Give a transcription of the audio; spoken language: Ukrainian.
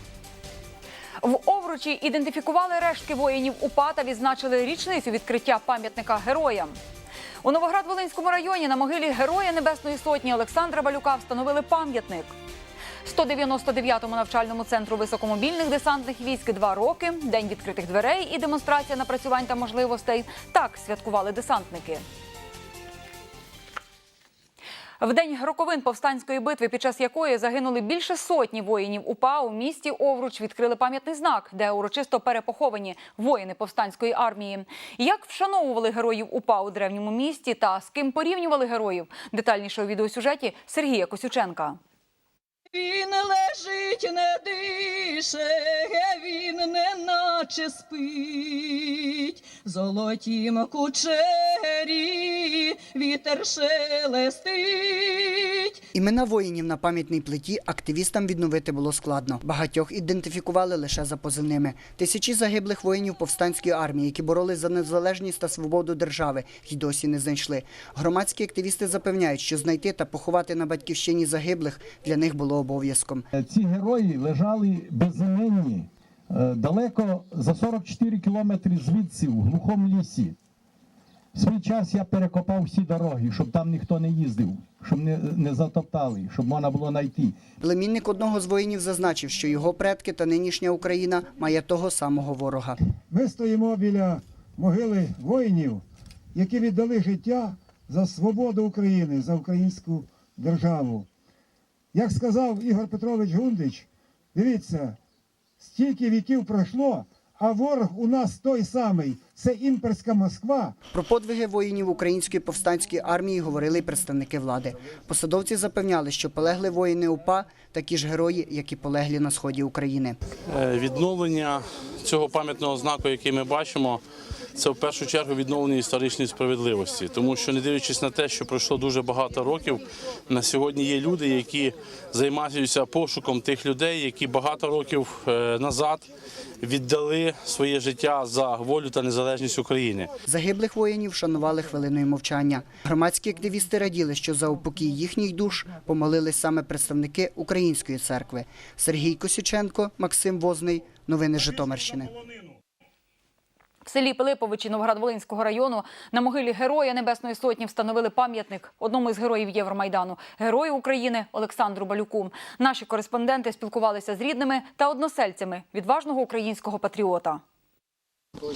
В Овручі ідентифікували рештки воїнів УПА та відзначили річницю відкриття пам'ятника героям. У Новоград-Волинському районі на могилі Героя Небесної Сотні Олександра Балюка встановили пам'ятник. 199-му навчальному центру високомобільних десантних військ два роки, день відкритих дверей і демонстрація напрацювань та можливостей. Так святкували десантники. В день роковин повстанської битви, під час якої загинули більше сотні воїнів УПА, у місті Овруч відкрили пам'ятний знак, де урочисто перепоховані воїни повстанської армії. Як вшановували героїв УПА у древньому місті та з ким порівнювали героїв? Детальніше у відеосюжеті Сергія Косюченка. Він лежить, не дише, він не наче спить, золотім кучері вітер шелестить. Імена воїнів на пам'ятній плиті активістам відновити було складно. Багатьох ідентифікували лише за позивними. Тисячі загиблих воїнів повстанської армії, які боролись за незалежність та свободу держави, й досі не знайшли. Громадські активісти запевняють, що знайти та поховати на батьківщині загиблих для них було обов'язком. Ці герої лежали безіменні е, далеко за 44 кілометри звідси, в глухому лісі. В свій час я перекопав всі дороги, щоб там ніхто не їздив, щоб не, не затоптали, щоб можна було знайти. Племінник одного з воїнів зазначив, що його предки та нинішня Україна має того самого ворога. Ми стоїмо біля могили воїнів, які віддали життя за свободу України, за українську державу. Як сказав Ігор Петрович Гундич, дивіться, стільки віків пройшло, а ворог у нас той самий це імперська Москва. Про подвиги воїнів української повстанської армії говорили й представники влади. Посадовці запевняли, що полегли воїни УПА такі ж герої, як і полеглі на сході України. Е, Відновлення цього пам'ятного знаку, який ми бачимо, це в першу чергу відновлення історичної справедливості, тому що не дивлячись на те, що пройшло дуже багато років, на сьогодні є люди, які займаються пошуком тих людей, які багато років е, назад віддали своє життя за волю та незалежність України. Загиблих воїнів шанували хвилиною мовчання. Громадські активісти раділи, що за упокій їхніх душ помолились саме представники Української церкви. Сергій Косюченко, Максим Возний. Новини Житомирщини. В селі Пилиповичі Новоград-Волинського району на могилі Героя Небесної Сотні встановили пам'ятник одному із героїв Євромайдану, герою України Олександру Балюку. Наші кореспонденти спілкувалися з рідними та односельцями відважного українського патріота.